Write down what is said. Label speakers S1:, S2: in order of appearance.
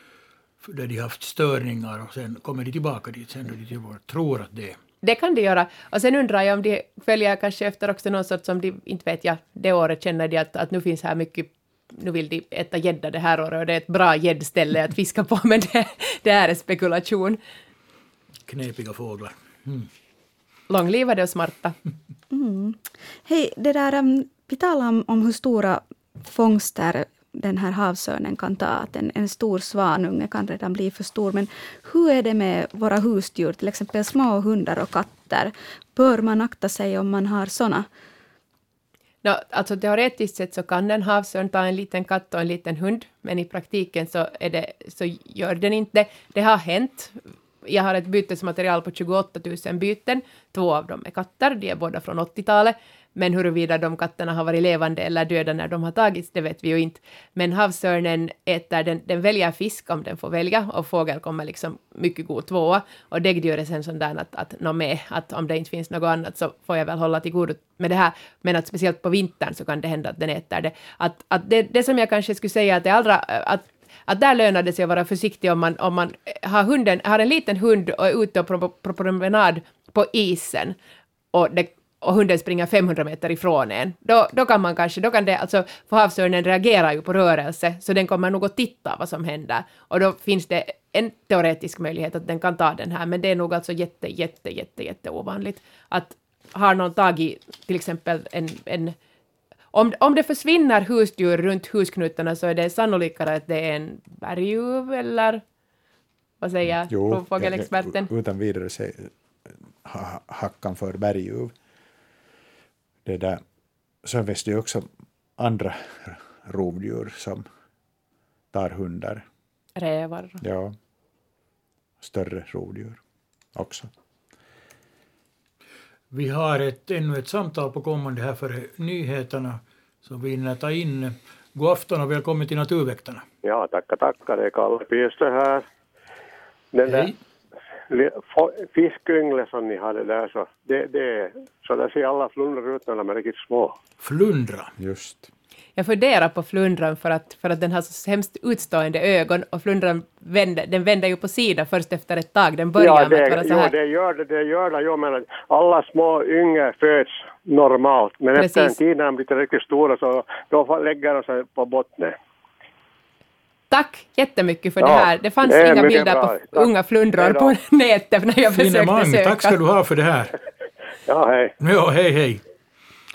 S1: för där de har haft störningar och sen kommer de tillbaka dit sen då de till- tror att det är.
S2: Det kan de göra. Och sen undrar jag om de följer kanske efter också någon sorts, som de, inte vet jag, det året känner de att, att nu finns här mycket, nu vill de äta gädda det här året och det är ett bra gäddställe att fiska på, men det, det här är spekulation.
S1: Knepiga fåglar.
S2: Långlivade och smarta.
S3: Hej, det där, um, vi talar om, om hur stora fångster den här havsörnen kan ta. Att en, en stor svanunge kan redan bli för stor. Men hur är det med våra husdjur, till exempel små hundar och katter? Bör man akta sig om man har sådana?
S2: No, alltså teoretiskt sett så kan en havsörn ta en liten katt och en liten hund, men i praktiken så, är det, så gör den inte det. Det har hänt. Jag har ett bytesmaterial på 28 000 byten. Två av dem är katter, de är båda från 80-talet. Men huruvida de katterna har varit levande eller döda när de har tagits, det vet vi ju inte. Men havsörnen äter, den, den väljer fisk om den får välja och fågel kommer liksom mycket god tvåa. Och däggdjur är sen sån där att, att, nå med, att om det inte finns något annat så får jag väl hålla till godo med det här. Men att speciellt på vintern så kan det hända att den äter det. Att, att det, det som jag kanske skulle säga att det allra, att att där lönar det sig att vara försiktig om man, om man har, hunden, har en liten hund och är ute på, på promenad på isen och, det, och hunden springer 500 meter ifrån en. Då, då kan man kanske, då kan det, alltså, för havsörnen reagerar ju på rörelse, så den kommer nog att titta vad som händer. Och då finns det en teoretisk möjlighet att den kan ta den här, men det är nog alltså jätte, jätte, jätte, jätte ovanligt. Att har någon tagit till exempel en, en om, om det försvinner husdjur runt husknutarna så är det sannolikare att det är en berguv eller vad säger rovfågelexperten?
S4: utan vidare säg, ha, hackan för berguv. Det där. Sen finns det ju också andra rovdjur som tar hundar.
S2: Rävar.
S4: Ja, större rovdjur också.
S1: Vi har ett, ännu ett samtal på kommande här före nyheterna som vi hinner ta in. God afton och välkommen till Naturväktarna.
S5: Ja, tackar, tackar. Det är Kalle Piestö här. Den där,
S1: Hej.
S5: fo- fiskyngel som ni hade där så det, det så där ser alla flundror ut när de är riktigt små.
S1: Flundra.
S4: Just.
S2: Jag funderar på flundran för att, för att den har så hemskt utstående ögon och flundran vänder, den vänder ju på sidan först efter ett tag. Den börjar
S5: ja,
S2: med
S5: det,
S2: att vara så
S5: jo,
S2: här.
S5: det gör det, det gör det. Jo, men alla små yngel föds normalt, men efter en
S2: Precis.
S5: tid när de blir riktigt stora så då lägger de sig på botten.
S2: Tack jättemycket för
S5: Ja,
S2: det här. Det fanns
S5: det
S2: inga bilder
S5: bra.
S2: på
S5: Tack.
S2: unga flundror på nätet när jag försökte
S1: Finemang,
S2: söka.
S1: tack ska du ha för det här.
S5: Ja, hej.
S1: Ja, hej hej.